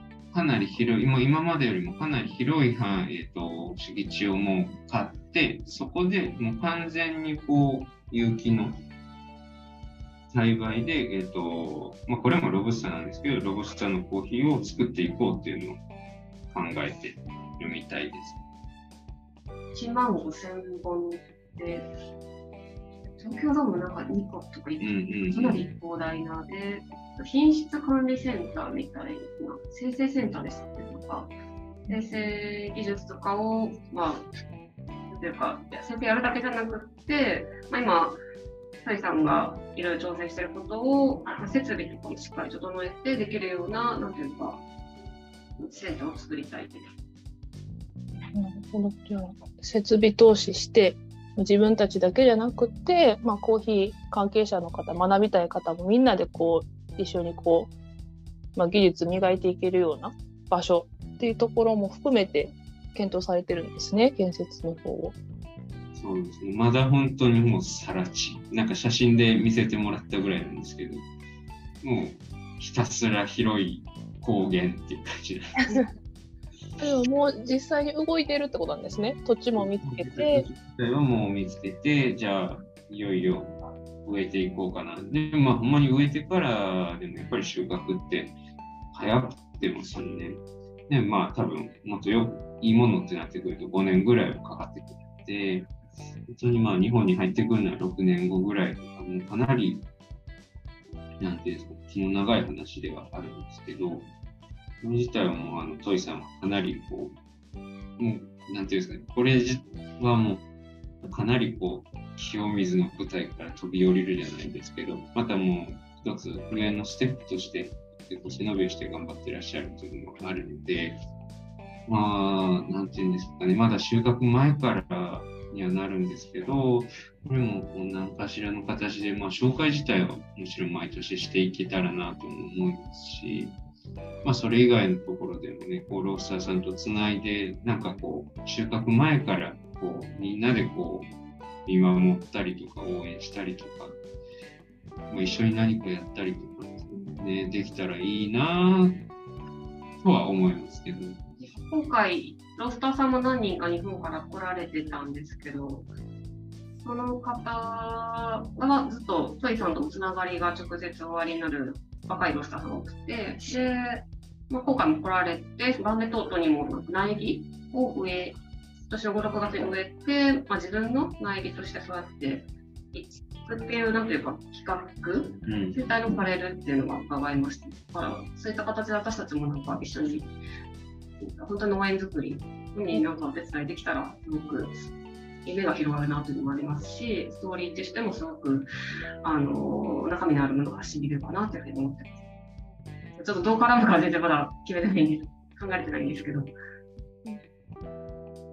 かなり広い、もう今までよりもかなり広い範囲、えっ、ー、と、敷地をもう買って、そこでもう完全にこう、有機の栽培で、えーとまあ、これもロブスターなんですけど、ロブスターのコーヒーを作っていこうっていうのを考えてるみたいです。1万5000本で、東京ドームなんか2個とか言って、かなり広大なで、品質管理センターみたいな、生成センターですっていうのか、生成技術とかを、まあ、というか、先生やるだけじゃなくて、まあ、今、サイさんがいろいろ挑戦してることを、設備とかもしっかり整えてできるような、なんていうか、センターを作りたいです。なるほど。じゃあ、設備投資して、自分たちだけじゃなくて、まあ、コーヒー関係者の方、学びたい方もみんなでこう、一緒にこう、まあ、技術磨いていけるような場所っていうところも含めて検討されてるんですね、建設の方を。そうですね。まだ本当にもうさら地。なんか写真で見せてもらったぐらいなんですけど、もうひたすら広い高原っていう感じです。で ももう実際に動いてるってことなんですね。土地も見つけて。土地はもう見つけて、じゃあいよいよ植えていこうかな。で、まあほんまに植えてからでもやっぱり収穫って早くても3年。ね、まあ多分もっとよいいものってなってくると5年ぐらいはかかってくるので、本当にまあ日本に入ってくるのは6年後ぐらいとか、もうかなり、なんていうんですか、気の長い話ではあるんですけど、それ自体はもう、あの、トイさんはかなりこう、もう、なんていうんですかね、これはもう、かなりこう、清水の舞台から飛び降りるじゃないですけど、またもう一つ上のステップとして、背伸びをして頑張ってらっしゃるというのもあるので、まあ、なんていうんですかね、まだ収穫前からにはなるんですけど、これも何かしらの形で、まあ、紹介自体はもちろん毎年していけたらなとも思いますし、まあ、それ以外のところでもね、こうロースターさんとつないで、なんかこう、収穫前からこうみんなでこう見守ったりとか応援したりとか、も一緒に何かやったりとか、ね、できたらいいなとは思いますけど。今回、ロースターさんも何人か日本から来られてたんですけど、その方がずっとトイさんとのつながりが直接終わりになる若いロスターさんが多くて、で、まあ、今回も来られて、バンデトートにも苗木を植え、今年の5、6月に植えて、まあ、自分の苗木としてそうやってっていう、なんていうか、企画、全体のパレルっていうのは伺いました。だから、そういった形で私たちもなんか一緒に、本当に農園作りになんかお手伝いできたら、すごく夢が広がるなというのもありますし、ストーリーとしてもすごく、あの、中身のあるものがしみるかなというふうに思ってます。ちょっとどう絡むかは全然まだ決めてないんです、考えてないんですけど。で